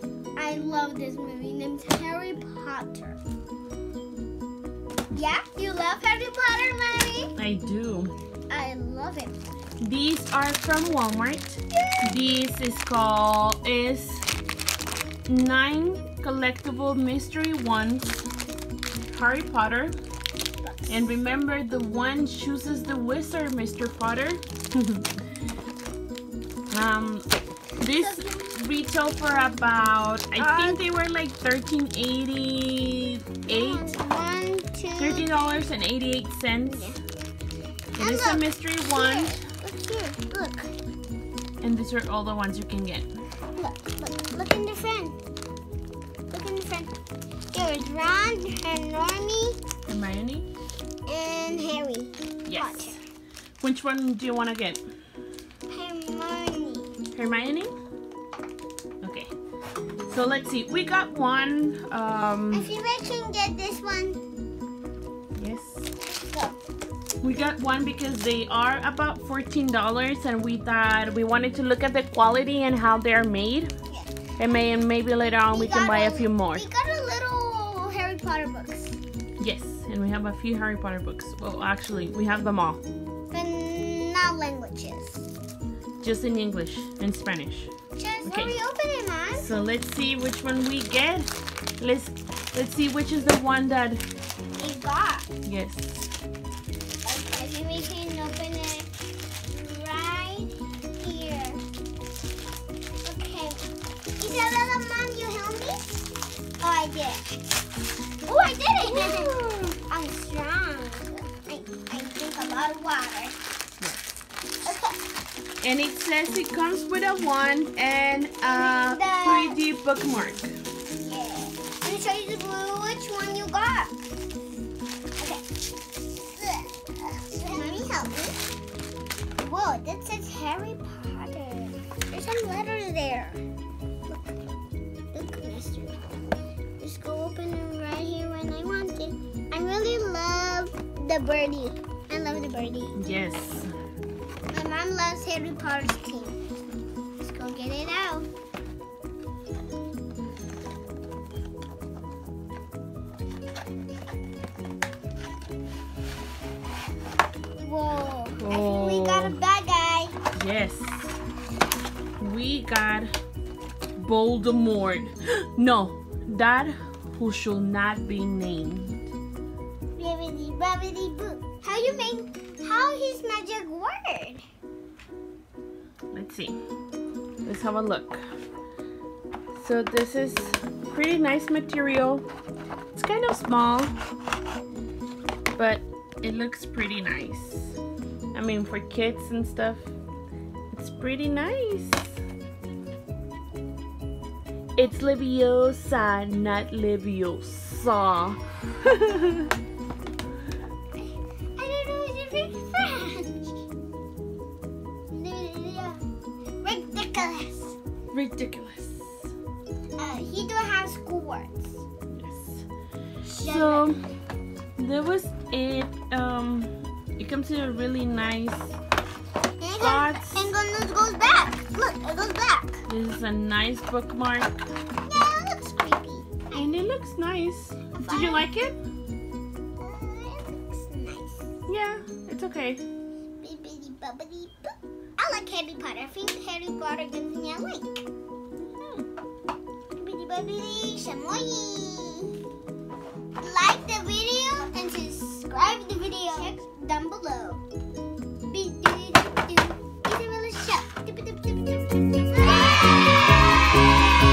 love this movie named Harry Potter. Yeah, you love Harry Potter, Mommy? I do. I love it. These are from Walmart. This is called is nine collectible mystery ones Harry Potter. And remember the one chooses the wizard, Mr. Potter. um this retail for about I think they were like thirteen eighty eight. One, two, Thirteen dollars and eighty eight cents. And It is a mystery here. wand. Look here. Look. And these are all the ones you can get. Look. Look. Look in the front. Look in the front. There is Ron, Hermione, Hermione? and Harry. Yes. Potter. Which one do you want to get? Hermione. Okay. So let's see. We got one. I Um, think I can get this one. yes. Go. We got one because they are about $14 and we thought we wanted to look at the quality and how they're made. And, may, and maybe later on we, can got buy a few more. We got a little Harry Potter books, Yes. And we have a few Harry Potter books. Well, actually, we have them all. but not languages. Just in English and Spanish. Just Okay. hurry open it, Mom. So let's see which one we get. Let's let's see which is the one that We got. yes. Okay, then we can open it right here. Okay. Isabella, Mom, you help me? Oh, I did. Oh, I did it. And it says it comes with a wand and a 3D bookmark. Yeah. Let me show you the blue, which one you got. Okay. Mommy, help me. Whoa, that says Harry Potter. There's some letters there. Look. Look, Mr. Just go open it right here when I want it. I really love the birdie. I love the birdie. Yes. My mom loves Harry Potter's team. Let's go get it out. Whoa. I think we got a Whoa. bad guy. Yes. We got Voldemort. No, that who shall not be named. Bibbidi bobbidi boo. How you make how his magic word? Let's see. Let's have a look. So this is pretty nice material. It's kind of small, but it looks pretty nice. I mean, for kids and stuff, it's pretty nice. It's Leviosa, not Leviosa. Ridiculous. Uh, he do have school words. Yes. So that was it. Um, it comes in a really nice And it Spots. goes, and goes, goes back. Look, it goes back. This is a nice bookmark, Yeah, it looks creepy. and it looks nice. Did you like it? Uh, it looks nice. Yeah, it's okay. Bibbidi bobbidi boo. I like Harry Potter. I think Harry Potter gives me a like. Hmm. Bobbidi shamoy. Like the video and subscribe the video. Check down below.